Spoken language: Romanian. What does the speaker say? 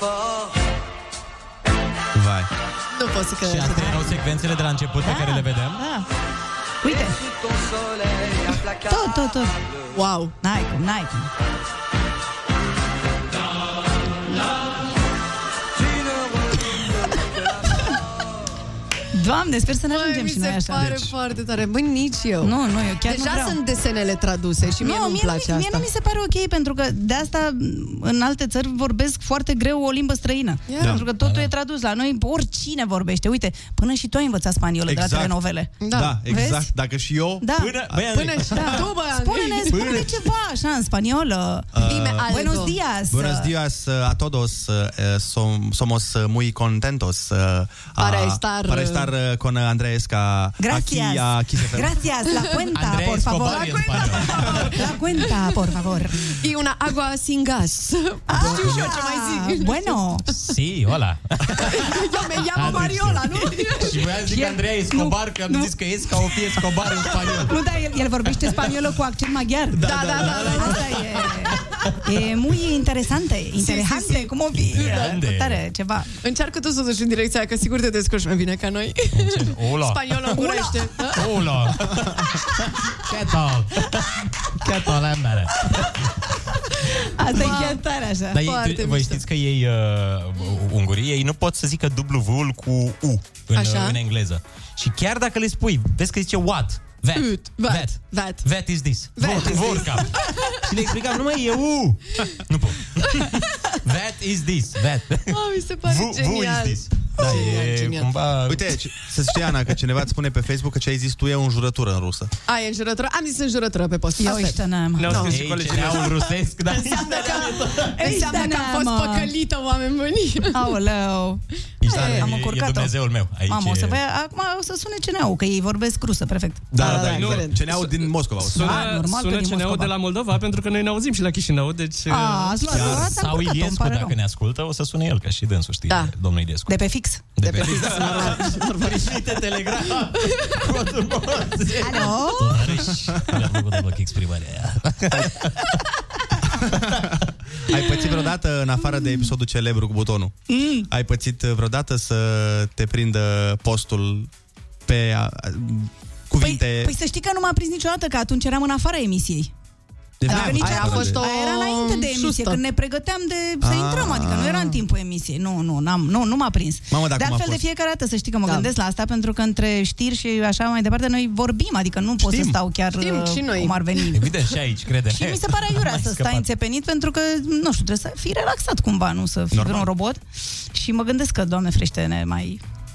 Vai. Nu pot să Și astea erau secvențele de la început pe care le vedem. Da. Uite. Tot, tot, tot. Wow. N-ai cum, n-ai cum. Doamne, sper să ne ajungem și Mi noi se așa. deci. pare foarte tare. Băi, nici eu. Nu, nu, eu chiar nu Deja vreau. sunt desenele traduse și mie nu, nu, mi mie, place mie, asta. nu mi se pare ok, pentru că de asta m, în alte țări vorbesc foarte greu o limbă străină. Da. Pentru că totul e tradus la noi, oricine vorbește. Uite, până și tu ai învățat spaniolă Exact. de la telenovele. Da, da exact. Vezi? Dacă și eu... Da. Spune-ne, spune-ne ceva, așa, în spaniolă. Uh, Dime algo. Buenos dias. Buenos días uh, a todos. uh, eh, som- somos uh, muy contentos uh, a- Para estar, para estar, uh, con Andrea Esca Gracias. aquí a Kiss FM. Gracias, la cuenta, por favor. La cuenta, la cuenta, por favor. E una agua sin gas. Ah, Știu și eu ce mai zic. Bueno. Si, hola. Eu me llamo Atunci. Mariola, nu? Și voiam să zic Andrei Escobar, că am zis că ies ca o fie Escobar în spaniol. Nu, dar el, el vorbește spaniolă cu accent maghiar. Da, da, da, da. Asta e. E muy interesante, interesante, si, si, si. cum o fi. Interesante. Da, tare, ceva. Încearcă tu să duci în direcția aia, că sigur te descurci mai bine ca noi. Hola. Spaniolă Ah, în gurește. Hola. Ce tal? Ce tal, emere? Asta e chiar tare așa. Dar ei, voi știți că ei, uh, ungurii, ei nu pot să zică W-ul cu U în, Așa. în engleză. Și chiar dacă le spui, vezi că zice what, that, Ut, vat, that, vat. that is this, That Vor- is this. vorca. Și le explicam, nu mai e U. Nu pot. That is this, that. Oh, mi se pare Vu- vu is genial. this. Da, Genial, e genial. cumva... Uite, ce- să știi, Ana, că cineva îți spune pe Facebook că ce ai zis tu e o înjurătură în rusă. Aia e în jurătură. Am zis în jurătură pe post. Eu Asta e. ești n-am. Ne-au scris și Ei, colegii cereau noștri. rusesc, dar... Înseamnă că, Ești înseamnă că am da, neamă. fost păcălită, oameni buni. Aoleu. Iștarem, e- e Dumnezeul meu. Aici Mamă, o să e- vă, acum o să sune CNU, că ei vorbesc rusă, perfect. Ah, Da, da, da, da, Ce ne-au din Moscova. Sună, Ah, normal că sună din CNU Moscova. de la Moldova, pentru că noi ne auzim și la Chișinău, deci... A, ați luat- Chiar. ați Sau încurcat-o, îmi Iliescu, pare dacă rău. ne ascultă, o să sune el, că și dânsul știe, Da. domnul Iliescu. De pe fix. De pe fix. Urmărite telegram. Alo? Tovarăși, mi-a Deci, plăcut de bloc exprimarea aia. Ai pățit vreodată, în afară de episodul celebru cu butonul, Mm. ai pățit vreodată să te prindă postul pe a, a, cuvinte... Păi să știi că nu m-a prins niciodată, că atunci eram în afara emisiei. de Adică vreme, nici afară de- Aia era înainte de emisie, șustă. când ne pregăteam de să Ah. intrăm, adică nu era în timpul emisiei. Nu, nu, n-am, nu, nu m-a prins. Mamă, dar de cum a altfel, de fost? fiecare dată să știi că mă Da. gândesc la asta, pentru că între știri și așa mai departe, noi vorbim, adică nu pot să stau chiar Știm și uh, noi. cum ar veni. Evident, și aici, crede. Și mi se pare aiurea să stai înțepenit pentru că, nu știu, trebuie să fii relaxat cumva, nu să fii Normal. un robot. Și mă gândesc că, doamne frește, ne mai...